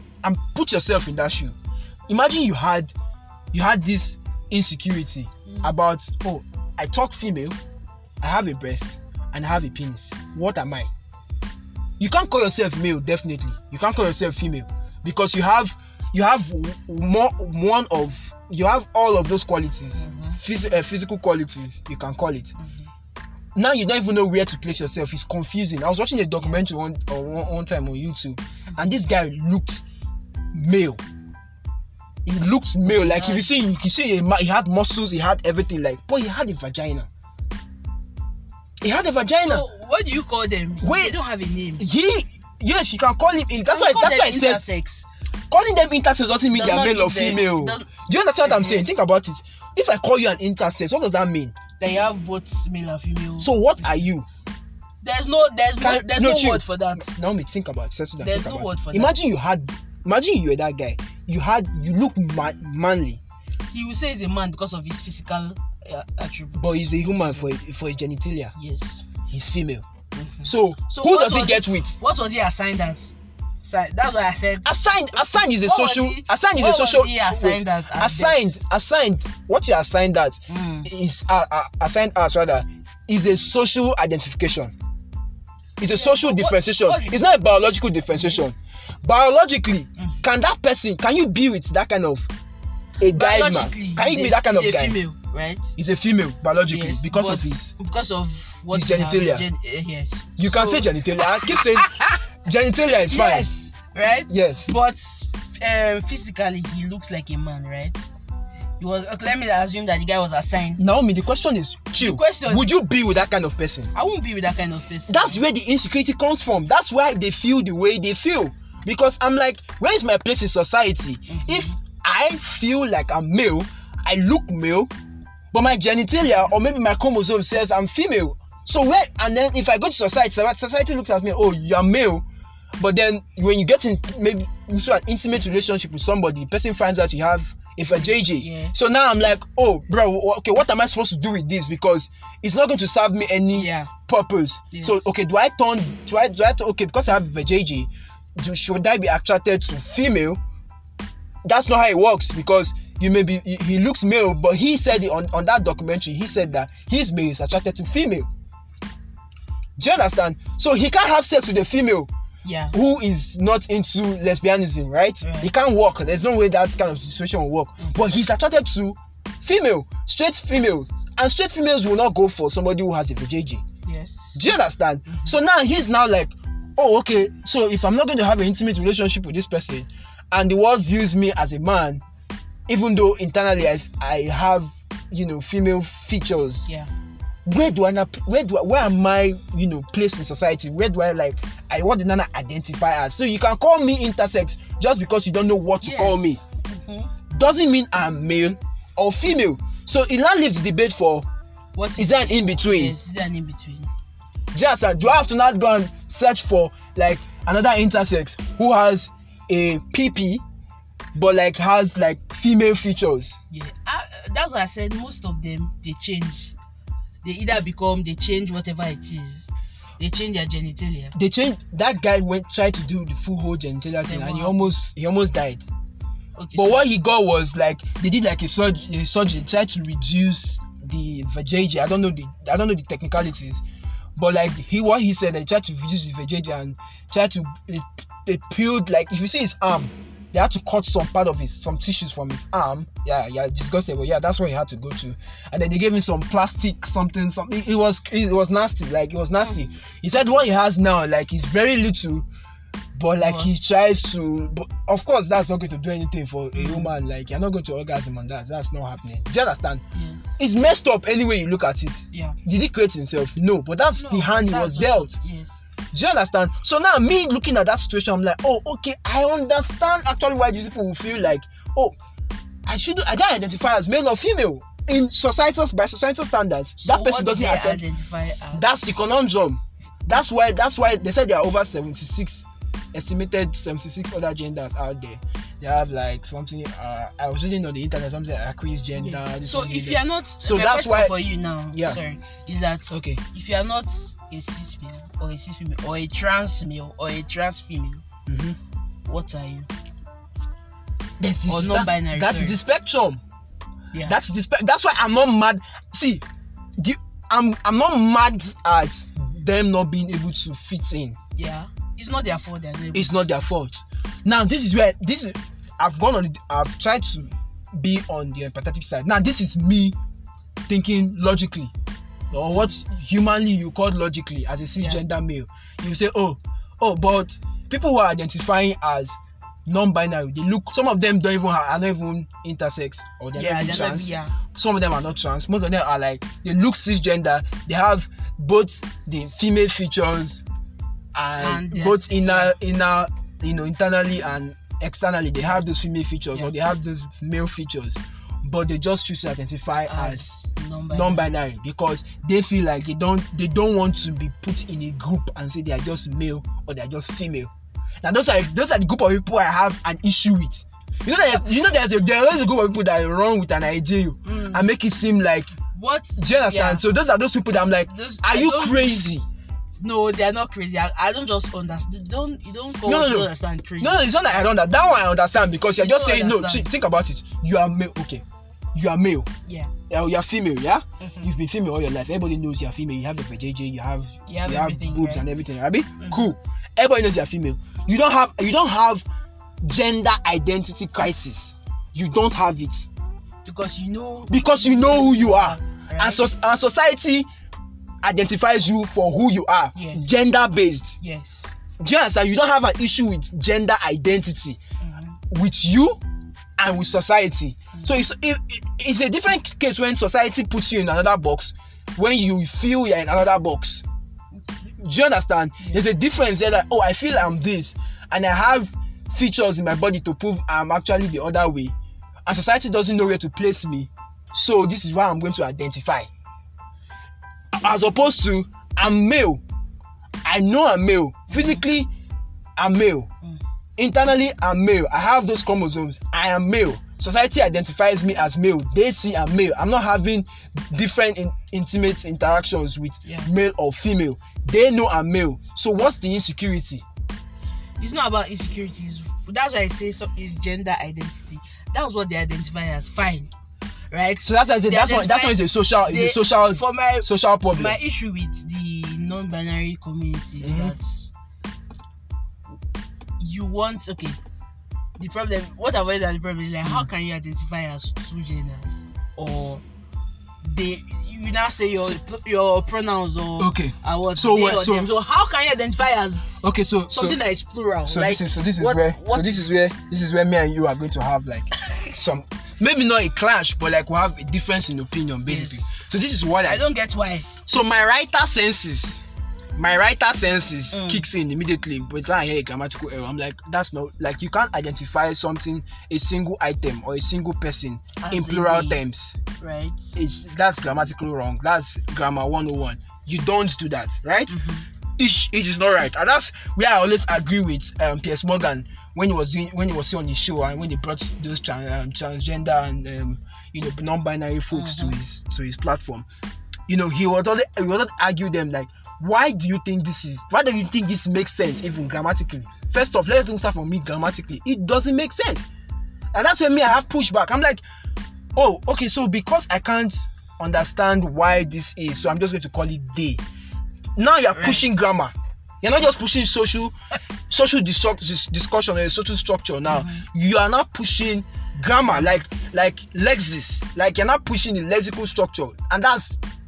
and put yourself in that shoe imagine you had you had this insecurity about oh i talk female i have a breast and i have a penis what am i you can't call yourself male definitely you can't call yourself female because you have you have w- more one of you have all of those qualities phys- uh, physical qualities you can call it now you don't even know where to place yourself it's confusing i was watching a documentary one, uh, one, one time on youtube and this guy looked male he looked male like if you see you can see a ma- he had muscles he had everything like but he had a vagina he had a vagina So what do you call them? They Wait. don't have a name. he yes you can call him in that's why Can we call that's them why i said intersex. calling them intersex doesn't mean Does they're not male or give them- female does- do you understand what i'm Mhm. saying think about it if i call you an intersex what does that mean They have both male and female. so what are you there's no there's no Can- there's no, no, chill. word for that. Naomi, think about it. Settle down. There's think no about word it. for that. Imagine you had, imagine you were that guy. You had, you look ma- manly, He will say he's a man because of his physical uh, attributes. but he's a human for a, for a genitalia. yes. He's female. Mhm. So, So who what does he was get with? What was he assigned as? So that's why I said Assigned, assigned is a What was social. he- Assigned is a what was social. he assigned wait. as at assigned, birth? assigned. What you assigned that Mm. is uh, uh, assigned as rather is a social identification. It's a social but what- differentiation. what is- it's not a biological differentiation. Biologically, Mm. can that person can you be with that kind of a guy man? biologically, Can you be he's with a- that kind of he's a guy? female, right? He's a femle biologically Yes, because but of his. because of what his he have, genitalia. gen- eh, yes. You can So- say genitalia. I keep saying genitalia is fine. Yes, right? Yes. But um, physically, he looks like a man, right? He was. Okay, let me assume that the guy was assigned. Naomi, the question is, chill. question- Would you be with that kind of person? I won't be with that kind of person. That's where the insecurity comes from. That's why they feel the way they feel. Because I'm like, where is my place in society? Mm-hmm. If I feel like I'm male, I look male, but my genitalia or maybe my chromosome says I'm female. So where and then if I go to society, so- society looks at me, oh, you're male. But then when you get in maybe into an intimate relationship with somebody, the person finds out you have if a JJ. Yeah. So now I'm like, oh, bro, wh- okay, what am I supposed to do with this? Because it's not going to serve me any Yeah. purpose. Yes. So okay, do I turn? Do I do I turn, okay because I have vajayjay? Do should I be attracted to female? That's not how it works because you may be he, he looks male, but he said it on on that documentary. He said that his male is attracted to female. Do you understand? So he can't have sex with a female Yeah. who is not into lesbianism, right? Right. He can't work. There's no way that kind of situation will work. But he's attracted to female, straight females, and straight females will not go for somebody who has a vajayjay. Yes. Do you understand? So now he's now like, oh, okay. So if I'm not going to have an intimate relationship with this person, and the world views me as a man, even though internally I, I have, you know, female features. Yeah. Where do I not? Where do I, where am I? You know, placed in society? Where do I like? I what did Nana identify as? So you can call me intersex just because you don't know what to call me. Mhm. Doesn't mean I'm male or female. So it now leaves the debate for What is there an in between? Yes, is there an in between? just and do I have to now go and search for like another intersex who has a PP but like has like female features? Yeah. I, that's why I said most of them they change. They either become they change whatever it is. They change their genitalia. They changed that guy went tried to do the full whole genitalia thing and he almost he almost died. Okay. But so- what he got was like they did like a surgery, a surgery tried to reduce the vajayjay. I don't know the I don't know the technicalities, But like he what he said, they tried to use the vegetative and tried to they, they peeled like if you see his arm, they had to cut some part of his some tissues from his arm. Yeah, yeah, disgusting. But yeah, that's where he had to go to. And then they gave him some plastic something, something. It was it was nasty. Like it was nasty. He said what he has now, like is very little. But like Wow. he tries to, but of course that's not going to do anything for Mm-hmm. a woman. Like you're not going to orgasm on that. That's not happening. Do you understand? Yes. It's messed up any way you look at it. Yeah. Did he create himself? No, but that's the No, hand he that's was what- dealt. Yes. Do you understand? So now me looking at that situation, I'm like, oh, okay, I understand actually why these people will feel like, oh, I should I don't identify as male or female in societal by societal standards. that person what do doesn't they attend. identify as. That's the conundrum. That's why that's why they said there are over 76 estimated 76 other genders out there. They have like something uh, I was reading on the internet something like aqueous gender. Yeah. this So one, if that. you are not So my that's question why- for you now. Yeah. Sorry. Is that okay, if you are not a cis male or a cis female or a trans male or a trans female, Mhm. what are you? this Or is non-binary, That's, that's sorry. the spectrum. Yeah. That's the spe- that's why I'm not mad. See, the, I'm I'm not mad at them not being able to fit in. yeah. It's not their fault. They're not able- It's not their fault. Now this is where this is, I've gone on. I've tried to be on the empathetic side. Now this is me thinking logically, or what humanly you call logically as a Yeah. cisgender male. You say, oh, oh, but people who are identifying as non-binary, they look. Some of them don't even have, are not even intersex or they're yeah, not even they're not, trans yeah. some of them are not trans most of them are like they look cisgender they have both the female features and, And their both skin, inner inner you know internally and externally they have those female features or Yeah. they have those male features but they just choose to identify Ah, as As number. non-binary because they feel like they don't they don't want to be put in a group and say they are just male or they are just female. Now those are those are the group of people I have an issue with. You know that you know there's a there's always a group of people that are wrong with an idea Mm. and make it seem like What? do you understand? So those are those people that I'm like, Yeah. Those, are I you don't- crazy? No, they are not crazy. I, I don't just understand. Don't you don't call No, no, no, no. don't understand crazy. No, no, it's not like I don't that. That one I understand because you're just No, I saying no. understand. thi- think about it. You are male, okay? You are male. Yeah. Yeah, You're female, yeah. Mhm. You've been female all your life. Everybody knows you're female. You have your vajayjay. You have You have you have everything, boobs right? Mm-hmm. and everything, Abi. Cool. Everybody knows you're female. You don't have you don't have gender identity crisis. You don't have it because you know. because you know who you are, and, right? so, and society identifies you for who you are, Yes. gender based. yes. Do you understand? You don't have an issue with gender identity Mhm. with you and with society. So it's, it, it- it's a different case when society puts you in another box, when you feel you're in another box. Do you understand? There's a difference there that, oh, I feel I'm this, and I have features in my body to prove I'm actually the other way, and society doesn't know where to place me. So this is why I'm going to identify. As opposed to, I'm male. I know I'm male. Physically, I'm male Hmm. internally i'm male i have those chromosomes i am male society identifies me as male they see i'm male i'm not having different in, intimate interactions with Yeah. male or female they know i'm male so what's the insecurity It's not about insecurities. That's why I say so. It's gender identity. That's what they identify as. Fine, right? so that's why i say They that's why that's why it's a social they- it's a social for my social problem my issue with the non-binary community is Mhm. that you want okay the problem what i've heard that the problem is like how Mm. can you identify as two genders or they you now say your your pronouns or okay uh, what So they what- or so- them. so how can you identify as okay so so something that is plural so like this is so this is what- where so what- this is where this is where me and you are going to have like some maybe not a clash but like we have a difference in opinion basically Yes. so this is what i i don't get why So my writer senses, my writer senses Mm. kicks in immediately when I hear a grammatical error. I'm like, that's not like you can't identify something, a single item or a single person As in a plural they, terms. right It's that's grammatically wrong. That's grammar 101. You don't do that, right? Mhm. Ish, it is not right. And that's where I always agree with um, Piers Morgan when he was doing when he was on his show and when he brought those tran um, transgender and um, you know non-binary folks Mhm. to his to his platform. You know, he would always, he would always argue them like, why do you think this is? Why do you think this makes sense even grammatically? First off, let us start from me grammatically. It doesn't make sense, and that's where me I have pushback. I'm like, oh, okay, so because I can't understand why this is, so I'm just going to call it they. now you're Right. pushing grammar. You're not just pushing social social destruct, dis- discussion or social structure now. You are not pushing grammar like like lexis. Like you're not pushing the lexical structure. And that's